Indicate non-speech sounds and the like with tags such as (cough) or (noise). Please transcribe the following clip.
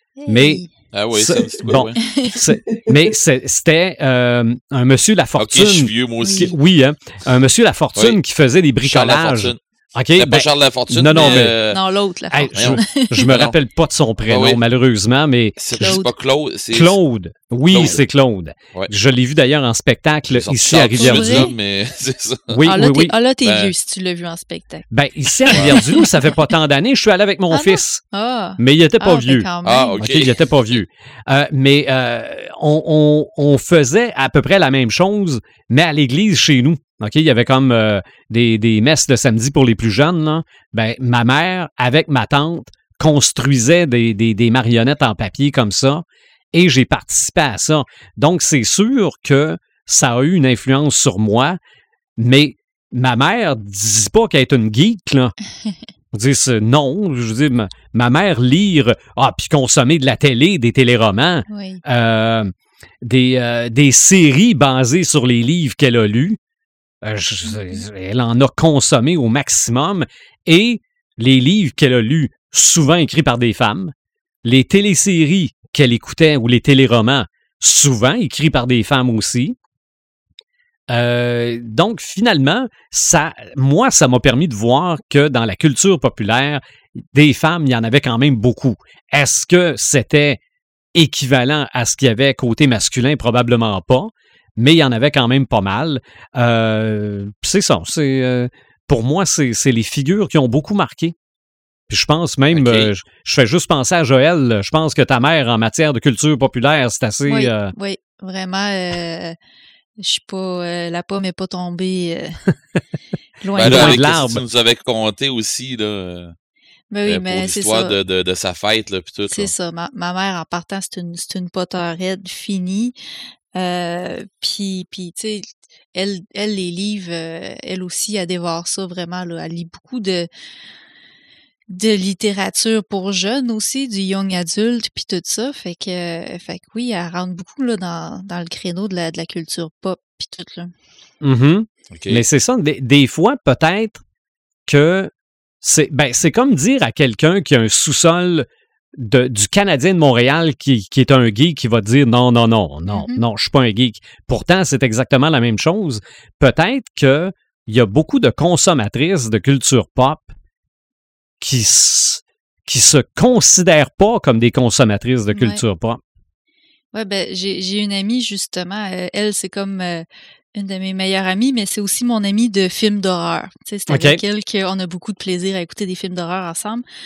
Mais. Ah oui, ça, c'est bon, mais c'était euh, un monsieur La Fortune. Je suis vieux, moi aussi. oui, hein, un monsieur La Fortune qui faisait des bricolages. OK. pas ben, Charles Lafortune. Non, non, mais. Euh, non, l'autre, la je, (laughs) je me rappelle pas de son prénom, ah malheureusement, mais. C'est pas Claude. Claude. Oui, c'est Claude. Je l'ai vu d'ailleurs en spectacle ici à Rivière-du-Loup. mais (laughs) c'est ça. Oui, ah, là, oui, oui. Ah, là, t'es ben. vieux si tu l'as vu en spectacle. Ben, ici à Rivière-du-Loup, ça fait pas tant d'années. Je suis allé avec mon ah, fils. Ah. Mais il était pas ben, vieux. Ah, OK. Il était pas vieux. Euh, mais euh, on, on, on faisait à peu près la même chose, mais à l'église chez nous. OK, il y avait comme euh, des, des, messes de samedi pour les plus jeunes. Là. Ben, ma mère, avec ma tante, construisait des, des, des, marionnettes en papier comme ça et j'ai participé à ça. Donc, c'est sûr que ça a eu une influence sur moi, mais ma mère ne dit pas qu'elle est une geek. Là. (laughs) Je non, je dis ma, ma, mère lire, ah, puis consommer de la télé, des téléromans, euh, des, euh, des séries basées sur les livres qu'elle a lus. Euh, elle en a consommé au maximum. Et les livres qu'elle a lus, souvent écrits par des femmes, les téléséries qu'elle écoutait ou les téléromans, souvent écrits par des femmes aussi. Euh, donc finalement, ça, moi, ça m'a permis de voir que dans la culture populaire, des femmes, il y en avait quand même beaucoup. Est-ce que c'était équivalent à ce qu'il y avait côté masculin? Probablement pas mais il y en avait quand même pas mal. Euh, c'est ça. C'est, euh, pour moi, c'est, les figures qui ont beaucoup marqué. Puis je pense même, euh, je, fais juste penser à Joël, je pense que ta mère, en matière de culture populaire, c'est assez... Oui, oui vraiment, je suis pas... la pomme n'est pas tombée (laughs) loin, ben de l'arbre. Tu nous avais compté aussi, là... Mais ben oui, mais c'est ça. De, de, de, sa fête, là, puis tout. C'est ça. Ma, ma, mère, en partant, c'est une, c'est une potterhead finie. Euh, puis, puis tu sais, elle, elle, les livres, euh, elle aussi, elle dévore ça vraiment. Là. Elle lit beaucoup de, de littérature pour jeunes aussi, du young adulte, puis tout ça. Fait que, fait que oui, elle rentre beaucoup là, dans, dans le créneau de la, de la culture pop, puis tout. Là. Mm Mais c'est ça, des, des fois, peut-être que c'est ben, c'est comme dire à quelqu'un qui a un sous-sol du Canadien de Montréal qui, est un geek qui va dire non, non, non, non, mm-hmm. non, je suis pas un geek. Pourtant, c'est exactement la même chose. Peut-être qu'il y a beaucoup de consommatrices de culture pop qui, qui se considèrent pas comme des consommatrices de culture pop. Ouais, ben, j'ai une amie, justement, euh, elle, c'est comme euh, une de mes meilleures amies, mais c'est aussi mon amie de films d'horreur. C'est avec elle qu'on a beaucoup de plaisir à écouter des films d'horreur ensemble.